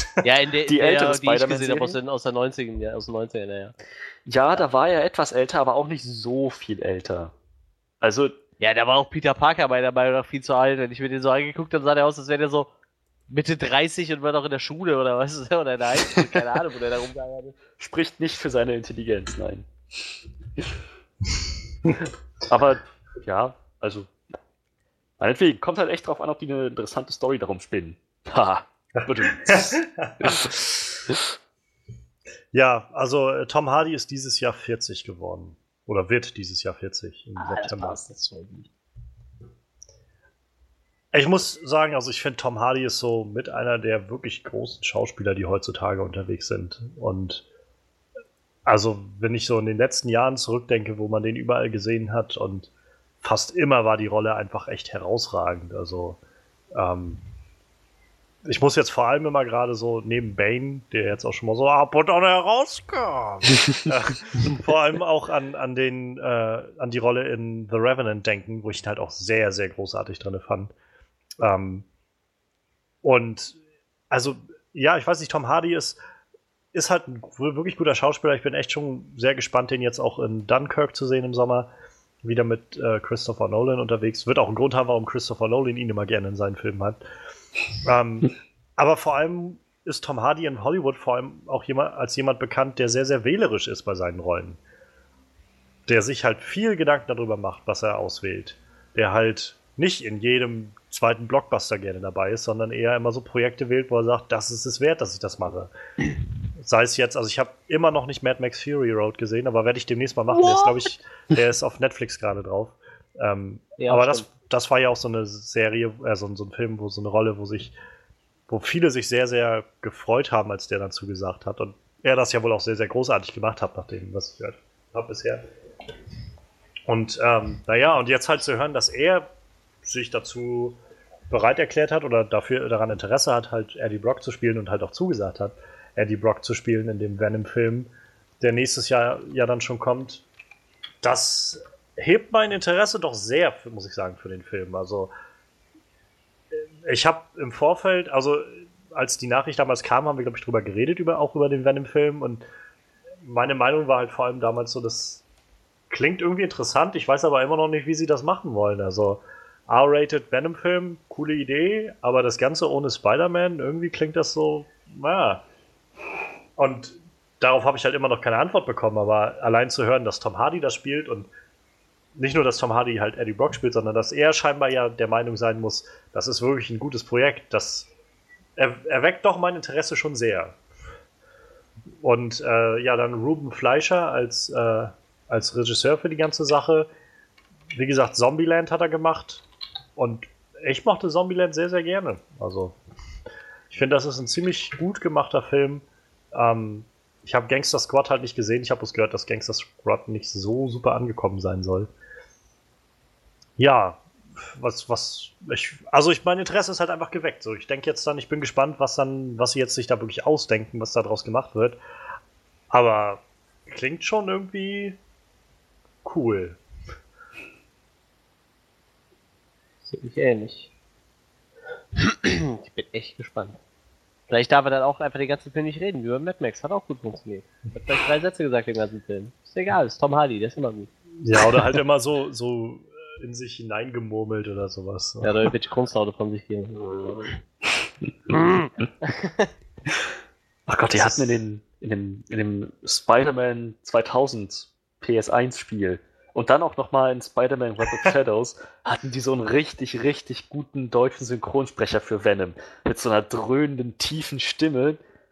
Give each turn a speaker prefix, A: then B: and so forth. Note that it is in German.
A: Ja, in der,
B: Die
A: in der,
B: ältere
A: die ich gesehen
B: Spider-Man-Serie?
A: habe aus den, aus, der 90er, ja, aus den 90ern, ja.
B: Ja, da war er etwas älter, aber auch nicht so viel älter. Also,
A: Ja, da war auch Peter Parker bei dabei noch viel zu alt. Wenn ich mir den so angeguckt habe, sah der aus, als wäre der so Mitte 30 und war noch in der Schule oder was? Oder in der Highschool, keine Ahnung, wo der da rumgegangen ist.
B: spricht nicht für seine Intelligenz, nein. Aber ja, also meinetwegen, kommt halt echt drauf an, ob die eine interessante Story darum spinnen. Haha.
C: Ja, also äh, Tom Hardy ist dieses Jahr 40 geworden. Oder wird dieses Jahr 40 im
A: Ah, das
C: September. Ich muss sagen, also ich finde Tom Hardy ist so mit einer der wirklich großen Schauspieler, die heutzutage unterwegs sind. Und also wenn ich so in den letzten Jahren zurückdenke, wo man den überall gesehen hat und fast immer war die Rolle einfach echt herausragend. Also ähm, ich muss jetzt vor allem immer gerade so neben Bane, der jetzt auch schon mal so ab und an herauskam, äh, vor allem auch an, an, den, äh, an die Rolle in The Revenant denken, wo ich ihn halt auch sehr, sehr großartig drin fand. Ähm, und also, ja, ich weiß nicht, Tom Hardy ist, ist halt ein wirklich guter Schauspieler. Ich bin echt schon sehr gespannt, den jetzt auch in Dunkirk zu sehen im Sommer. Wieder mit äh, Christopher Nolan unterwegs. Wird auch einen Grund haben, warum Christopher Nolan ihn immer gerne in seinen Filmen hat. Ähm, aber vor allem ist Tom Hardy in Hollywood vor allem auch jemand, als jemand bekannt, der sehr, sehr wählerisch ist bei seinen Rollen. Der sich halt viel Gedanken darüber macht, was er auswählt. Der halt nicht in jedem zweiten Blockbuster gerne dabei ist, sondern eher immer so Projekte wählt, wo er sagt, das ist es wert, dass ich das mache. Sei es jetzt, also ich habe immer noch nicht Mad Max Fury Road gesehen, aber werde ich demnächst mal machen. What? Der ist, glaube ich, der ist auf Netflix gerade drauf. Ähm, ja, aber das, das war ja auch so eine Serie, äh, so, so ein Film, wo so eine Rolle, wo sich, wo viele sich sehr, sehr gefreut haben, als der dann zugesagt hat. Und er das ja wohl auch sehr, sehr großartig gemacht hat, nach dem, was ich gehört habe bisher. Und ähm, naja, und jetzt halt zu hören, dass er sich dazu bereit erklärt hat oder dafür daran Interesse hat, halt Eddie Brock zu spielen und halt auch zugesagt hat, Eddie Brock zu spielen in dem Venom-Film, der nächstes Jahr ja dann schon kommt. Das hebt mein Interesse doch sehr, muss ich sagen, für den Film. Also ich habe im Vorfeld, also als die Nachricht damals kam, haben wir, glaube ich, drüber geredet, über, auch über den Venom-Film und meine Meinung war halt vor allem damals so, das klingt irgendwie interessant, ich weiß aber immer noch nicht, wie sie das machen wollen. Also R-rated Venom-Film, coole Idee, aber das Ganze ohne Spider-Man, irgendwie klingt das so, naja. Und darauf habe ich halt immer noch keine Antwort bekommen, aber allein zu hören, dass Tom Hardy das spielt und nicht nur, dass Tom Hardy halt Eddie Brock spielt, sondern dass er scheinbar ja der Meinung sein muss, das ist wirklich ein gutes Projekt, das er, erweckt doch mein Interesse schon sehr. Und äh, ja, dann Ruben Fleischer als, äh, als Regisseur für die ganze Sache. Wie gesagt, Zombieland hat er gemacht. Und ich mochte Zombieland sehr, sehr gerne. Also, ich finde, das ist ein ziemlich gut gemachter Film. Ähm, ich habe Gangster Squad halt nicht gesehen. Ich habe bloß gehört, dass Gangster Squad nicht so super angekommen sein soll. Ja, was, was, ich, also ich, mein Interesse ist halt einfach geweckt. So, ich denke jetzt dann, ich bin gespannt, was dann, was sie jetzt sich da wirklich ausdenken, was da draus gemacht wird. Aber klingt schon irgendwie cool.
A: Sehe ich ähnlich. ich bin echt gespannt. Vielleicht darf er dann auch einfach den ganzen Film nicht reden, über Mad Max. Hat auch gut funktioniert. Hat vielleicht drei Sätze gesagt den ganzen Film. Ist egal, ist Tom Hardy, der ist immer gut.
C: Ja, oder halt immer so, so in sich hineingemurmelt oder sowas.
A: Ja, oder irgendwelche Kunstlaute von sich geben.
B: Ach Gott, die hatten in, den, in dem, in dem Spider-Man 2000 PS1 Spiel und dann auch nochmal in Spider-Man Web of Shadows hatten die so einen richtig, richtig guten deutschen Synchronsprecher für Venom. Mit so einer dröhnenden, tiefen Stimme.